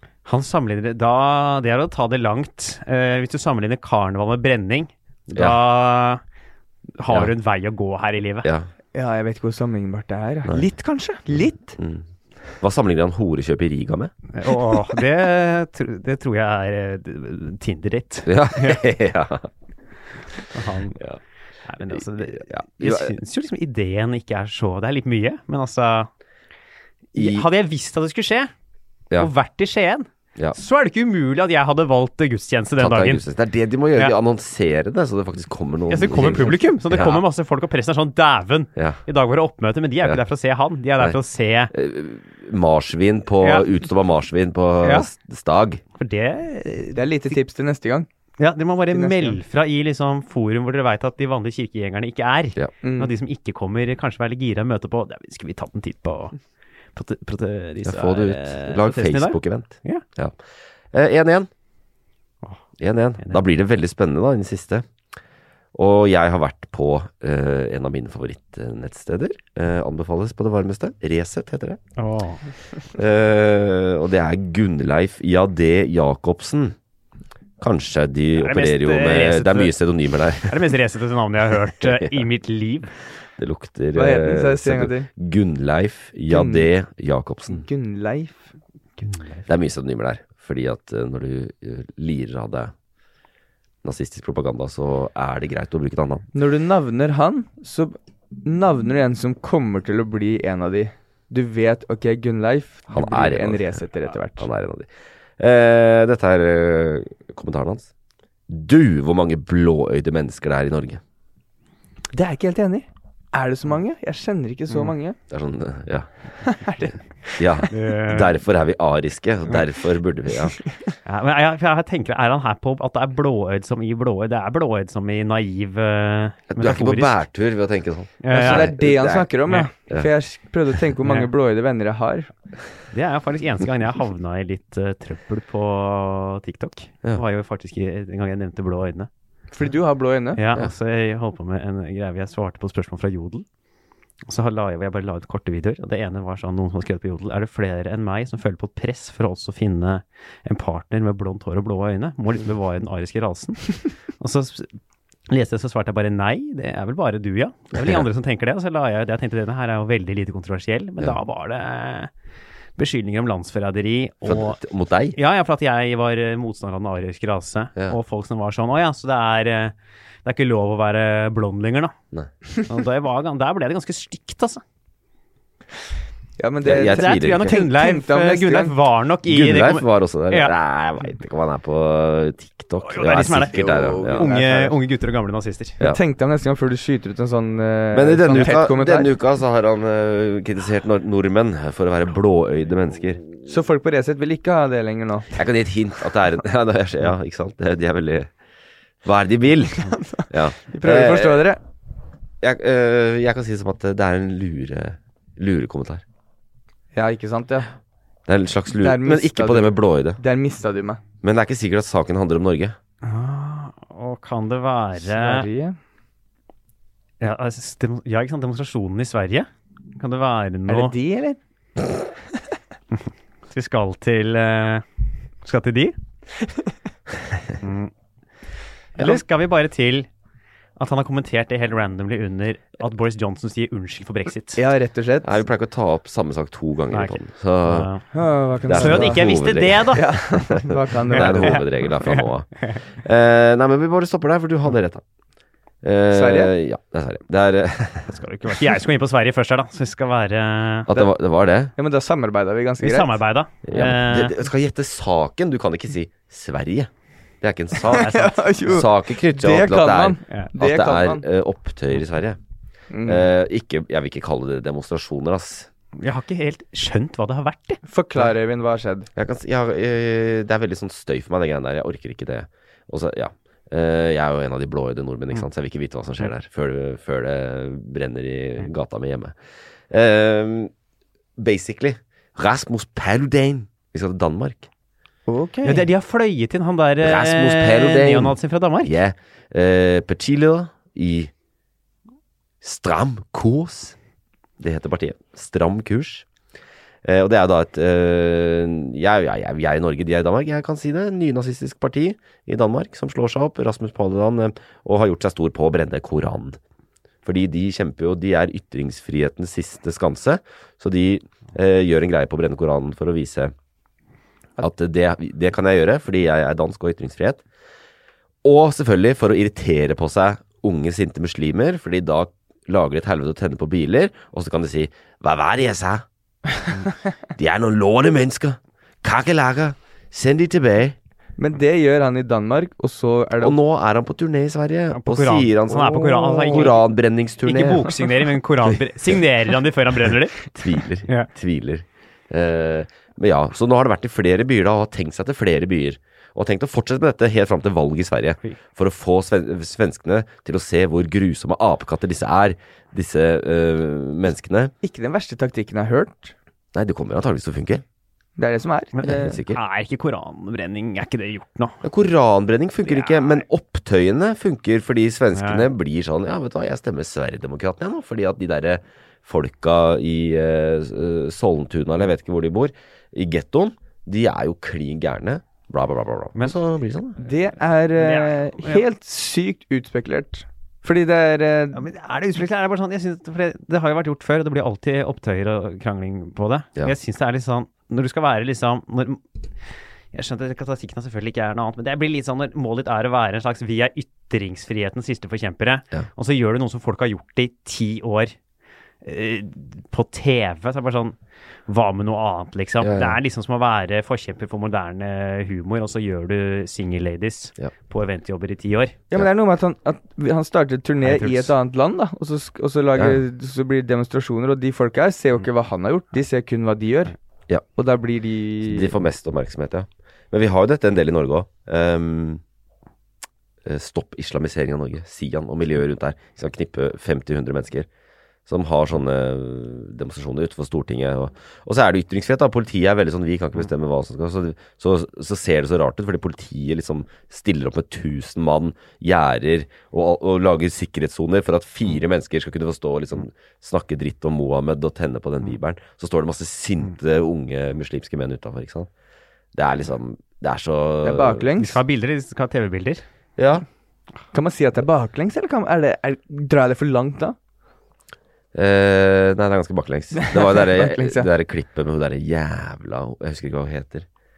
Han sammenligner da, Det er å ta det langt. Eh, hvis du sammenligner karneval med brenning, da har Ja. du en vei å gå her i livet. Ja. Ja, jeg vet ikke hvor sammenlignbart det er. Nei. Litt, kanskje. Litt. Mm. Hva sammenligner han horekjøp i Riga med? Og det, tr- det tror jeg er eh, Tinder-date. Ja, ja. Han- Ja. Nei, men altså, det, Ja. jeg syns jo liksom ideen ikke er så Det er litt mye, men altså I- Hadde jeg visst at det skulle skje, Ja. og vært i Skien, Ja. så er det ikke umulig at jeg hadde valgt eh, gudstjeneste den Tante dagen. Augustus. Det er det de må gjøre. De Ja. annonserer det, så det faktisk kommer noen. Ja, så det kommer publikum. Så det Ja. kommer masse folk, og presten er sånn Dæven! Ja. I dag var det oppmøte, men de er jo Ja. ikke der for å se han. De er Nei. der for å se Marsvin på Ja. Utstoppa marsvin på Ja. Stag. For det Det er lite tips til neste gang. Ja, dere må bare Til neste melde fra i liksom forum hvor dere veit at de vanlige kirkegjengerne ikke er. Ja. Mm. Og de som ikke kommer, kanskje være litt gira og møte på «Nei, Skulle vi tatt en titt på prote, prote, disse Ja, få det ut. her, eh, Lag protestene i dag?» Facebook-event. Ja. Ja. Eh, 1-1. 1-1. Da blir det veldig spennende, da, den siste. Og jeg har vært på eh, en av mine favorittnettsteder. Eh, anbefales på det varmeste. Resett heter det. Åh. Eh, og det er Gunnleif Jadé Jacobsen. Kanskje de Det er det mest, opererer jo eh, med Det er resete- mye pseudonymer der. Det er det mest resete navnet jeg har hørt eh, i mitt liv. Det lukter Hva heter den? eh, Så jeg sier en gang søppel. til. Gunnleif Jadé Jacobsen. Gunnleif. Det er mye pseudonymer der, fordi at eh, når du eh, lirer av deg nazistisk propaganda, så er det greit å bruke et annet navn. Når du navner han, så navner du en som kommer til å bli en av de. Du vet ok, Gunnleif Han det blir er en av en de. resetter etter hvert. Han er en av de. Eh, dette er eh, kommentaren hans. Du, hvor mange blåøyde mennesker det er i Norge. Det er jeg ikke helt enig i. Er det så mange? Jeg kjenner ikke så mange. Det er sånn, eh, ja. Ja. Derfor er vi ariske, og derfor burde vi ja. Ja, men jeg, for jeg tenker, Er han her på at det er blåøyd som i blåøyd? Det er blåøyd som i naiv eh, Du er ikke på metaforisk. bærtur ved å tenke sånn. Ja, ja. Så Altså, det er det han Det er- snakker om, ja. Ja. For jeg s- prøvde å tenke hvor mange Ja. blåøyde venner jeg har. Det er faktisk eneste gangen jeg havna i litt eh, trøbbel på TikTok. Det var jo faktisk i- en gang jeg nevnte blå øyne. Fordi du har blå øyne? Ja, og så jeg holdt på med en greie hvor jeg svarte på spørsmål fra Jodel. Og så la jeg, jeg bare la ut korte videoer. Og det ene var sånn noen som har skrevet på Jodel Er det flere enn meg som føler på et press for å også finne en partner med blondt hår og blå øyne? Må liksom bevare den ariske rasen. og så s- leste jeg, så svarte jeg bare nei. Det er vel bare du, ja. Det er vel de andre som tenker det. Og så la jeg ut det. Jeg tenkte denne her er jo veldig lite kontroversiell, men Ja. da var det beskyldninger om landsforræderi og For, mot deg? ja, ja, for at jeg var eh, motstander av den ariske rase. Og folk som var sånn Å ja, så det er, eh, det er ikke lov å være blond lenger, da. Nei. Og det var, gan- der ble det ganske stygt, altså. Ja, men Jeg- jeg Så tviler jeg tror jeg nok ikke. Gunnleif, eh, Tenkte han neste Gunnleif gang. var nok i det Gunnleif kom- var også der. Ja. Nei, jeg veit ikke om han er på TikTok. Jo, det er de som er det. sikkert der, ja. ja. Unge, unge gutter og gamle nazister. Ja. Tenkte han neste gang før du skyter ut en sånn, eh, Men i sånn denne tett uka, kommentar. denne uka så har han eh, kritisert nor nordmenn for å være blåøyde mennesker. Så folk på Resett vil ikke ha det lenger nå. Jeg kan gi et hint at det er en Ja, det er, ja ikke sant? Det- De er veldig Hva er det de vil? Ja. Eh, Vi prøver å forstå dere. Jeg, eh, jeg kan si det som at det er en lure lurekommentar. Ja, ikke sant? Ja. Det er en slags lure Der Men mista ikke på det du- med blåøyde. Der mista du meg. Men det er ikke sikkert at saken handler om Norge. Og kan det være Sverige? Ja, altså, demo- ja, ikke sant. Demonstrasjonen i Sverige. Kan det være Er det noe de, eller? Vi skal til eh, Skal til de? Mm. Eller skal vi bare til at han har kommentert det helt randomly under at Boris Johnson sier unnskyld for brexit? Ja, rett og slett. Nei, vi pleier ikke å ta opp samme sak to ganger Nei, i ok. podden. Så Ja. Ja, hva kan Det det er Sorry være? at ikke jeg visste det, da! Ja, hva kan det Det er være? en hovedregel da, fra nå av. Eh, nei, men vi bare stopper der, for du hadde rett. da. Eh, Sverige? Ja, det er Sverige. Det er, eh, Skal det ikke være- Jeg skal inn på Sverige først her, da. Så vi skal være at det var det? Var det? Ja, men da samarbeida vi ganske Vi greit. samarbeida. Ja, men Eh, det, det skal gjette saken. Du kan ikke si Sverige. Det er ikke en sak. Ja, jo. Saken knytter seg Det til at det kan er, man. ja. at Det det kan er man. Mm. eh, opptøyer i Sverige. Eh, ikke, jeg vil ikke kalle det demonstrasjoner, ass. Jeg har ikke helt skjønt hva det har vært, jeg. Forklar, Øyvind, hva har skjedd? Jeg kan, si- jeg, har, eh, det er veldig sånn støy for meg, det greiene der. Jeg orker ikke det. Og så, ja. Eh, jeg er jo en av de blåøyde nordmenn, ikke sant? så jeg vil ikke vite hva som skjer der før, det- før det brenner i gata mi hjemme. Eh, basically Rasmus Paludan Vi skal til Danmark. Ok. Ja, de, de har fløyet inn han der eh, Rasmus Paludan. neonazien fra Danmark. Ja. Eh, partileder i Stram kurs. Det heter partiet. Stram kurs. Eh, og det er da et eh, jeg, jeg, jeg, jeg er i Norge, de er i Danmark. Jeg kan si det. Nynazistisk parti i Danmark som slår seg opp. Rasmus Paludan eh, og har gjort seg stor på å brenne Koranen. Fordi de kjemper jo De er ytringsfrihetens siste skanse. Så de eh, gjør en greie på å brenne Koranen for å vise at det, det kan jeg gjøre fordi jeg er dansk og har ytringsfrihet. Og selvfølgelig for å irritere på seg unge, sinte muslimer, fordi da lager de et helvete og tenner på biler, og så kan de si Hva var det jeg sa? De er noen låne mennesker. Kakerlakker. Send de tilbake. Men det gjør han i Danmark, og så er det Og nå er han på turné i Sverige, Ja, på og Koran. sier han sånn Han er på Koran, altså, ikke- Koranbrenningsturné. Ikke boksignering, men koranbr... Signerer han de før han brenner de? Tviler. Ja. Tviler. Eh, men ja, så nå har det vært i flere byer da, og har tenkt seg til flere byer. Og har tenkt å fortsette med dette helt fram til valget i Sverige. For å få sven svenskene til å se hvor grusomme apekatter disse er, disse eh, menneskene. ikke den verste taktikken jeg har hørt. Nei, det kommer antakeligvis til å funke. Det er det som er. Jeg er helt sikker. Er Eh, ikke koranbrenning Er ikke det gjort nå? Ja, Koranbrenning funker ikke, men opptøyene funker fordi svenskene Nei. blir sånn Ja, vet du hva, jeg stemmer Sverigedemokraterna nå, fordi at de derre folka i eh, s- eh, Sollentuna, eller jeg vet ikke hvor de bor, i gettoen, de er jo klin gærne. Bla, bla, bla, bla. bla. Men- så blir det sånn. da. Det er eh, Det er- ja. helt sykt utspekulert. Fordi det er eh, Ja, men er det utsprekelig? Er det bare sånn jeg synes, for det, det har jo vært gjort før, og det blir alltid opptøyer og krangling på det. Ja. Jeg syns det er litt sånn Når du skal være liksom når, Jeg skjønner at katasikken selvfølgelig ikke er noe annet, men det blir litt sånn når målet ditt er å være en slags Vi er ytringsfrihetens siste forkjempere, Ja. og så gjør du noe som folk har gjort i ti år. eh, På TV. Så er det bare sånn Hva med noe annet, liksom? Ja, ja. Det er liksom som å være forkjemper for moderne humor, og så gjør du Single Ladies Ja. på eventjobber i ti år. Ja, men det er noe med at han, at vi- han starter turné Nei, Truls. i et annet land, da. Og så, sk- og så, lager, så blir det demonstrasjoner, og de folka her ser jo ikke hva han har gjort, de ser kun hva de gjør. Mm. Ja. Og da blir de De får mest oppmerksomhet, ja. Men vi har jo dette en del i Norge òg. stopp islamisering av Norge, Sian og miljøet rundt der. Vi skal knippe 50-100 mennesker som har sånne demonstrasjoner utenfor Stortinget. Og, og så er det ytringsfrihet. da, Politiet er veldig sånn Vi kan ikke bestemme hva som skal så, så, så ser det så rart ut, fordi politiet liksom stiller opp med 1000 mann, gjerder, og, og lager sikkerhetssoner for at fire mennesker skal kunne få stå og liksom snakke dritt om Mohammed og tenne på den bibelen. Så står det masse sinte unge muslimske menn utafor, ikke sant. Det er liksom Det er så Det er De baklengs. skal ha bilder, de skal ha TV-bilder. Ja. Kan man si at det er baklengs, eller kan, er det, er, drar jeg det for langt da? Eh, nei, det er ganske baklengs. Det var jo det der- Baklengs, ja. det derre klippet med hun derre jævla Jeg husker ikke hva hun heter.